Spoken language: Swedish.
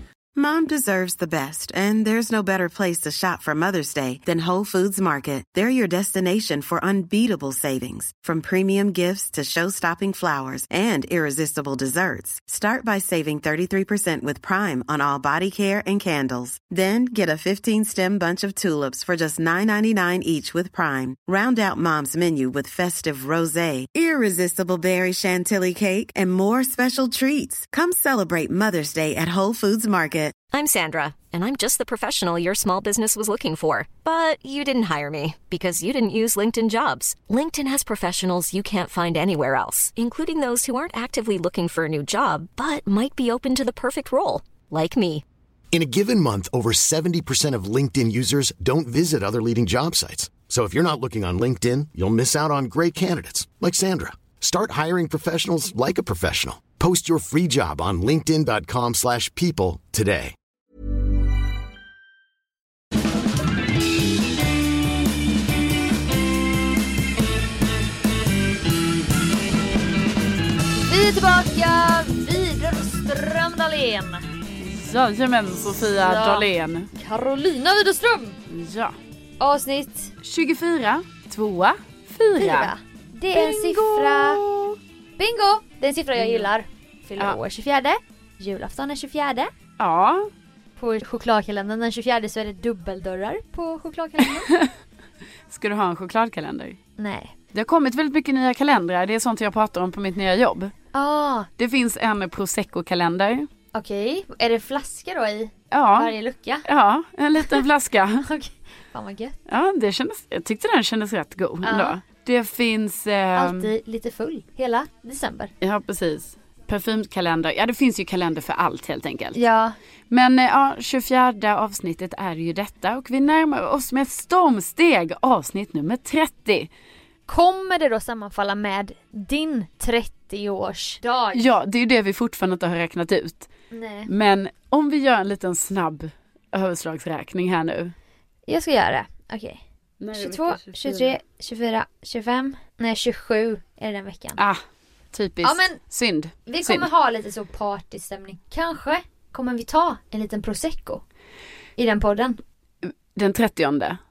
Mom deserves the best, and there's no better place to shop for Mother's Day than Whole Foods Market. They're your destination for unbeatable savings, from premium gifts to show-stopping flowers and irresistible desserts. Start by saving 33% with Prime on all body care and candles. Then get a 15-stem bunch of tulips for just $9.99 each with Prime. Round out Mom's menu with festive rosé, irresistible berry chantilly cake, and more special treats. Come celebrate Mother's Day at Whole Foods Market. I'm Sandra, and I'm just the professional your small business was looking for. But you didn't hire me because you didn't use LinkedIn jobs. LinkedIn has professionals you can't find anywhere else, including those who aren't actively looking for a new job but might be open to the perfect role, like me. In a given month, over 70% of LinkedIn users don't visit other leading job sites. So if you're not looking on LinkedIn, you'll miss out on great candidates like Sandra. Start hiring professionals like a professional. Post your free job on linkedin.com/people slash people today. Vi är tillbaka vid Ström Dahlén. Jajamän Sofia Ja. Dahlén. Carolina Widerström. Ja. Avsnitt 24, 2, 4. fyra. Det är en siffra. Bingo! Det är en siffra jag gillar. Fyller Ja. år 24. Julafton den 24. Ja. På chokladkalendern den 24 så är det dubbeldörrar på chokladkalendern. Ska du ha en chokladkalender? Nej. Det har kommit väldigt mycket nya kalendrar. Det är sånt jag pratar om på mitt nya jobb. Ah, Det finns en prosecco-kalender. okej. Är det flaska då i Ja. varje lucka? Ja, en liten flaska. Okej. Fan vad gött. Ja, det kändes, jag tyckte den kändes rätt god Ja. ändå. Det finns... ehm, Alltid lite full. Hela december. Ja, precis. Parfymkalender. Ja, det finns ju kalender för allt helt enkelt. Ja. Men eh, ja, 24 avsnittet är ju detta och vi närmar oss med stormsteg avsnitt nummer 30. Kommer det då sammanfalla med din 30-årsdag? Ja, det är ju det vi fortfarande inte har räknat ut. Nej. Men om vi gör en liten snabb överslagsräkning här nu. Jag ska göra det. Okej. 22, 23, 24, 25. Nej 27 är det den veckan. Ah, typiskt. Ja, men- Synd. Vi Synd. kommer ha lite så partystämning. Kanske kommer vi ta en liten prosecco i den podden. Den 30.